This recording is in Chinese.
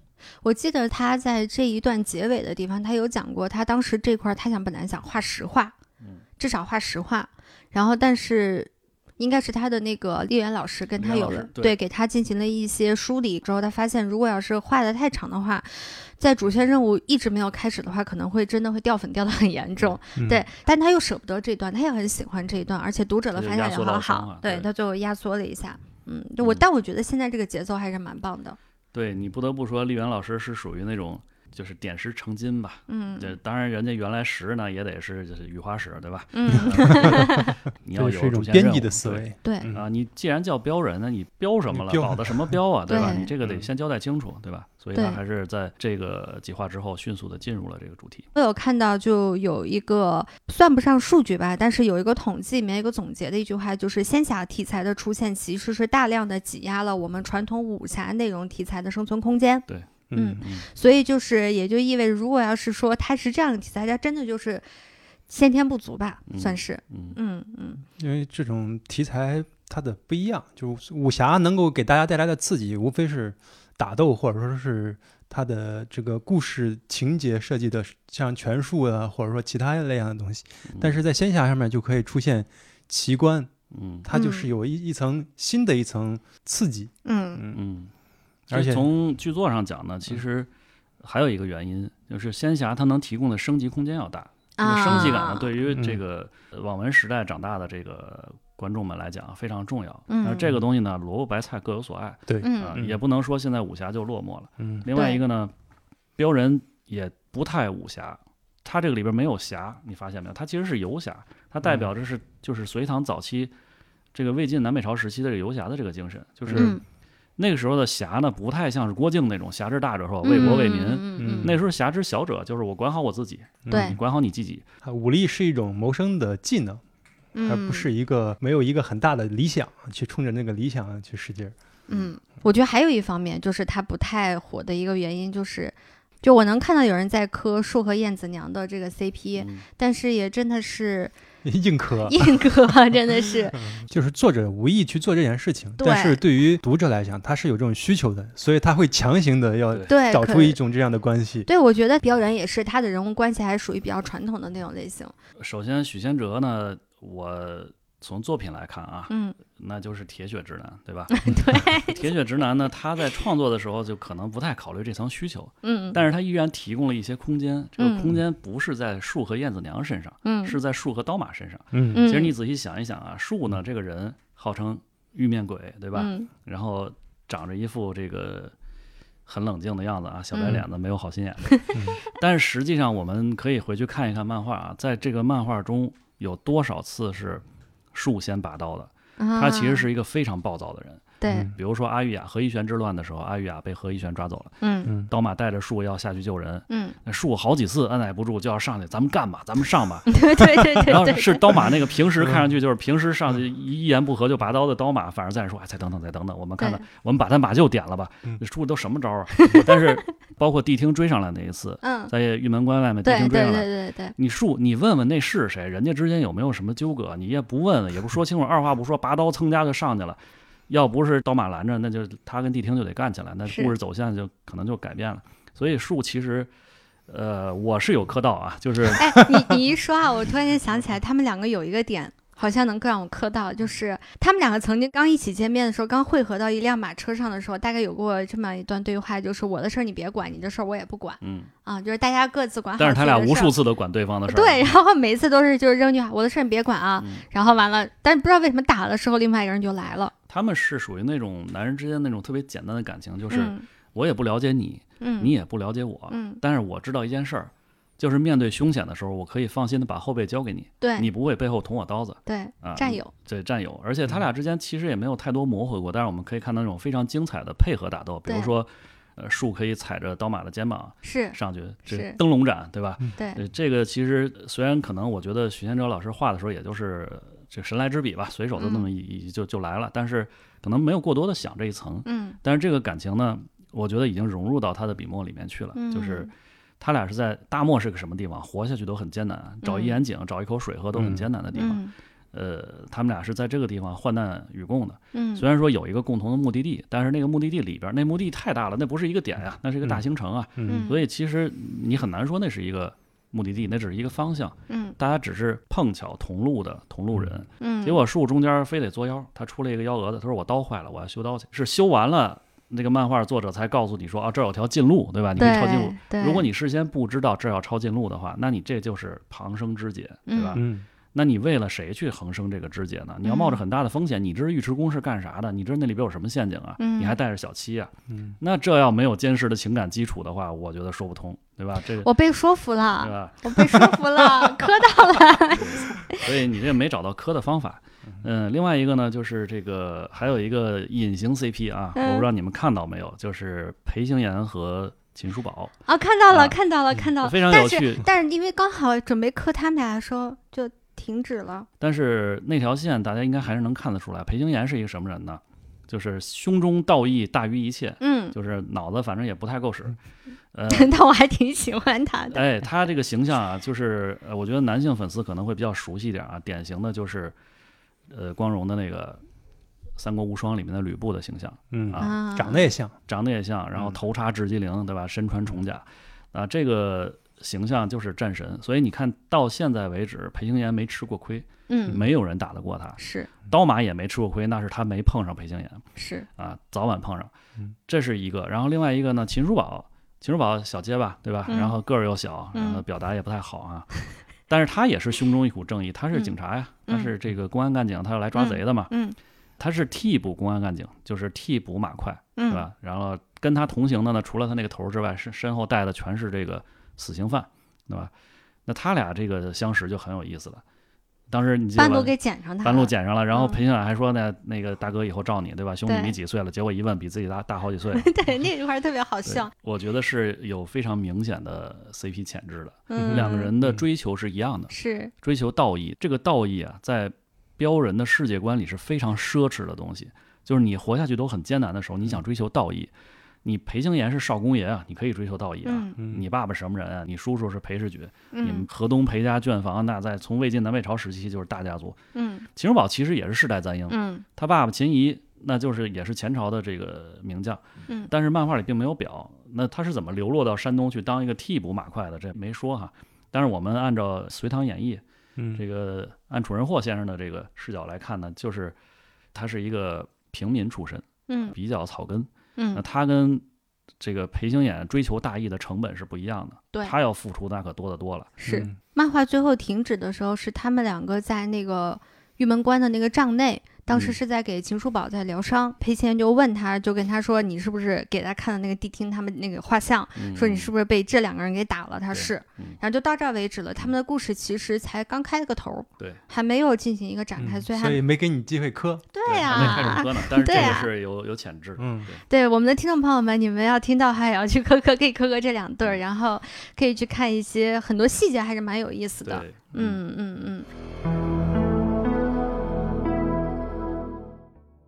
我记得他在这一段结尾的地方，他有讲过，他当时这块儿他想本来想画实画，嗯至少画实画，然后但是应该是他的那个丽媛老师跟他有丽媛了老师对对给他进行了一些梳理之后，他发现如果要是画的太长的话，在主线任务一直没有开始的话，可能会真的会掉粉掉的很严重。嗯对，但他又舍不得这段，他也很喜欢这一段，而且读者的就反响压也缩到很伤好啊，对对他最后压缩了一下。嗯，就我嗯但我觉得现在这个节奏还是蛮棒的。对你不得不说，丽媛老师是属于那种就是点石成金吧。嗯这当然，人家原来石呢也得是就是雨花石，对吧？嗯，你要这有是一种主线编任辑务的思对维， 对，嗯啊，你既然叫标人，那你标什么了？你标搞的什么标啊？对吧？对你这个得嗯先交代清楚，对吧？所以对他还是在这个计划之后，迅速的进入了这个主题。我有看到，就有一个算不上数据吧，但是有一个统计里面一个总结的一句话，就是仙侠题材的出现其实是大量的挤压了我们传统武侠内容题材的生存空间。嗯嗯，所以就是也就意味着，如果要是说它是这样的题材，它真的就是先天不足吧，嗯算是。嗯，嗯嗯因为这种题材它的不一样，就是武侠能够给大家带来的刺激，无非是打斗，或者说是它的这个故事情节设计的，像权术啊，或者说其他类样的东西。但是在仙侠上面就可以出现奇观，嗯它就嗯是有一一层新的一层刺激。嗯嗯，嗯，而且嗯从剧作上讲呢，其实还有一个原因就是仙侠它能提供的升级空间要大，这个啊，嗯升级感呢，对于嗯这个呃网文时代长大的这个观众们来讲非常重要。嗯那这个东西呢，萝卜白菜各有所爱对，啊，嗯嗯也不能说现在武侠就落寞了。嗯另外对一个呢，标人也不太武侠，它这个里边没有侠，你发现没有？它其实是游侠，它嗯代表着是就是隋唐早期这个魏晋南北朝时期的这个游侠的这个精神，就是嗯，那个时候的侠呢，不太像是郭靖那种侠之大者说为国为民，嗯嗯嗯那时候侠之小者就是我管好我自己，嗯你对管好你自己，啊武力是一种谋生的技能，嗯，而不是一个没有一个很大的理想去冲着那个理想去使劲儿。 嗯，我觉得还有一方面就是它不太火的一个原因就是，就我能看到有人在磕树和燕子娘的这个 CP，、嗯但是也真的 是硬磕，硬磕，真的是就是作者无意去做这件事情，对但是对于读者来讲，他是有这种需求的，所以他会强行的要对对，找可出一以种这样的关系。对，我觉得表演也是他的人物关系还属于比较传统的那种类型。首先，许仙哲呢，我从作品来看啊，嗯，？那就是铁血直男，对吧 对，铁血直男呢，他在创作的时候就可能不太考虑这层需求，嗯，但是他依然提供了一些空间。这嗯个空间不是在树和燕子娘身上，嗯是在树和刀马身上。嗯嗯，其实你仔细想一想啊，树呢这个人号称玉面鬼，对吧？嗯然后长着一副这个很冷静的样子啊，小白嗯脸子没有好 心眼的。但是实际上，我们可以回去看一看漫画啊，在这个漫画中有多少次是树先拔刀的？他其实啊是一个非常暴躁的人。对，嗯比如说阿玉雅和一玄之乱的时候，阿玉雅被和一玄抓走了，嗯嗯刀马带着树要下去救人，嗯， 那树好几次按耐不住就要上去，咱们干吧，咱们上吧。 对对对然后对对，是刀马那个平时看上去就是平时上去一一言不合就拔刀的刀马，反而在那说哎再等等再等等，我们看看对我们把他马厩点了吧嗯，这树都什么招啊？ 但是包括谛听追上来那一次，嗯，在玉门关外面谛对听对追上对来，对对，你树你问问那是谁，人家之间有没有什么纠葛，你也不问问也不说清楚，二话不说拔刀噌家就上去了。要不是刀马拦着，那就他跟谛听就得干起来，那是故事走向就可能就改变了。所以树其实，呃，我是有磕到啊， 就是 哎，你你一说啊，我突然间想起来，他们两个有一个点。好像能更让我磕到，就是他们两个曾经刚一起见面的时候，刚汇合到一辆马车上的时候，大概有过这么一段对话，就是我的事儿你别管，你的事儿我也不管嗯，啊，就是大家各自管好自但己的事是他儿。俩无数次都管对方的事儿。对，然后每一次都是就是扔句话，我的事儿你别管啊，嗯然后完了，但不知道为什么打的时候，另外一个人就来了，他们是属于那种男人之间那种特别简单的感情，就是嗯我也不了解你，嗯，你也不了解我，嗯，但是我知道一件事儿，就是面对凶险的时候，我可以放心的把后背交给你，对，你不会背后捅我刀子对啊。战你友，嗯对战友，而且他俩之间其实也没有太多磨合过，但是我们可以看到那种非常精彩的配合打斗，比如对说，呃，树可以踩着刀马的肩膀是上去，是这灯笼斩，对吧？对，呃，这个其实虽然可能我觉得许仙哲老师画的时候，也就是这神来之笔吧，随手的那嗯么一、一就就来了，但是可能没有过多的想这一层。嗯，但是这个感情呢，我觉得已经融入到他的笔墨里面去了，就是嗯他俩是在大漠是个什么地方，活下去都很艰难啊，找一眼井、找一口水喝都很艰难的地方。嗯呃，他们俩是在这个地方患难与共的，嗯，虽然说有一个共同的目的地，但是那个目的地里边，那目的地太大了，那不是一个点呀、那是一个大嗯兴城啊。嗯，所以以其实你很难说那是一个目的地，那只是一个方向，嗯大家只是碰巧同路的同路人。嗯，结果树中间非得作妖，他出了一个幺蛾子，他说我刀坏了，我要修刀去。是修完了，那个漫画作者才告诉你说啊，这儿有条近路，对吧？你可以抄近路对。对，如果你事先不知道这儿要抄近路的话，那你这就是旁生枝节，对吧？嗯那你为了谁去横生这个枝节呢？你要冒嗯着很大的风险，你知道尉迟恭是干啥的？你知道那里边有什么陷阱啊？嗯你还带着小七啊？嗯，那这要没有坚实的情感基础的话，我觉得说不通，对吧？这个我被说服对了，吧？我被说服 了，磕到了，所以你这没找到磕的方法。嗯，另外一个呢，就是这个还有一个隐形 CP 啊，嗯我不知道你们看到没有，就是裴行言和秦叔宝，啊，看到了，啊看到了，看到了，非常有哦但是趣。但是因为刚好准备磕他们俩的时候就停止了，但是那条线大家应该还是能看得出来，裴行言是一个什么人呢？就是胸中道义大于一切，嗯， 就是脑子反正也不太够使。呃，但我还挺喜欢他的，哎，他这个形象啊，就是呃，我觉得男性粉丝可能会比较熟悉一点啊，典型的就是，呃，光荣的那个《三国无双》里面的吕布的形象，嗯 啊长得也像，长得也像，然后嗯头插直机灵，对吧？身穿重甲，啊，这个形象就是战神。所以你看到现在为止，裴行言没吃过亏，嗯，没有人打得过他，是刀马也没吃过亏，那是他没碰上裴行言是，啊，早晚碰上嗯，这是一个。然后另外一个呢，秦叔宝，秦叔宝小结巴，对吧？嗯然后个儿又小，嗯然后表达也不太好啊。但是他也是胸中一股正义，他是警察呀，嗯他是这个公安干警，他要来抓贼的嘛，嗯他是替补公安干警，就是替补马快，嗯，是吧？然后跟他同行的呢，除了他那个头儿之外，身身后带的全是这个死刑犯，对吧？那他俩这个相识就很有意思了。当时你记得半吧路给捡上他了，半路捡上了，然后嗯裴小冉还说呢，那个大哥以后罩你，对吧？兄弟对。你几岁了？结果一问，比自己大大好几岁 对那一块儿特别好 笑，我觉得是有非常明显的 CP 潜质的，嗯，两个人的嗯追求是一样的，是追求道义。这个道义啊，在标人的世界观里是非常奢侈的东西，就是你活下去都很艰难的时候，你想追求道义，你裴青岩是少公爷啊，你可以追求道义啊。嗯嗯你爸爸什么人啊？你叔叔是裴世举，你们嗯河东裴家圈房，那在从魏晋南北朝时期就是大家族。嗯秦叔宝其实也是世代簪缨，嗯他爸爸秦怡，那就是也是前朝的这个名将，嗯但是漫画里并没有表，那他是怎么流落到山东去当一个替补马快的，这没说哈。但是我们按照《隋唐演义》嗯这个按楚人霍先生的这个视角来看呢，就是他是一个平民出身，嗯比较草根。那嗯，他跟这个裴行俨追求大义的成本是不一样的，对他要付出那可多得多了。是嗯漫画最后停止的时候，是他们两个在那个玉门关的那个帐内，当时嗯是在给秦叔宝在疗伤，裴贤就问他，就跟他说，你是不是给他看的那个谛听他们那个画像，嗯、说你是不是被这两个人给打了？他说对是，嗯然后就到这儿为止了。他们的故事其实才刚开了个头儿，对，还没有进行一个展开，嗯所以所还以没给你机会磕，对呀、还没开始啊。喝呢， 但是这对个啊是有有潜质的。嗯对对我们的听众朋友们，你们要听到还要去磕磕，可以磕磕这两对嗯儿，然后可以去看一些很多细节，还是蛮有意思的。对，嗯嗯嗯。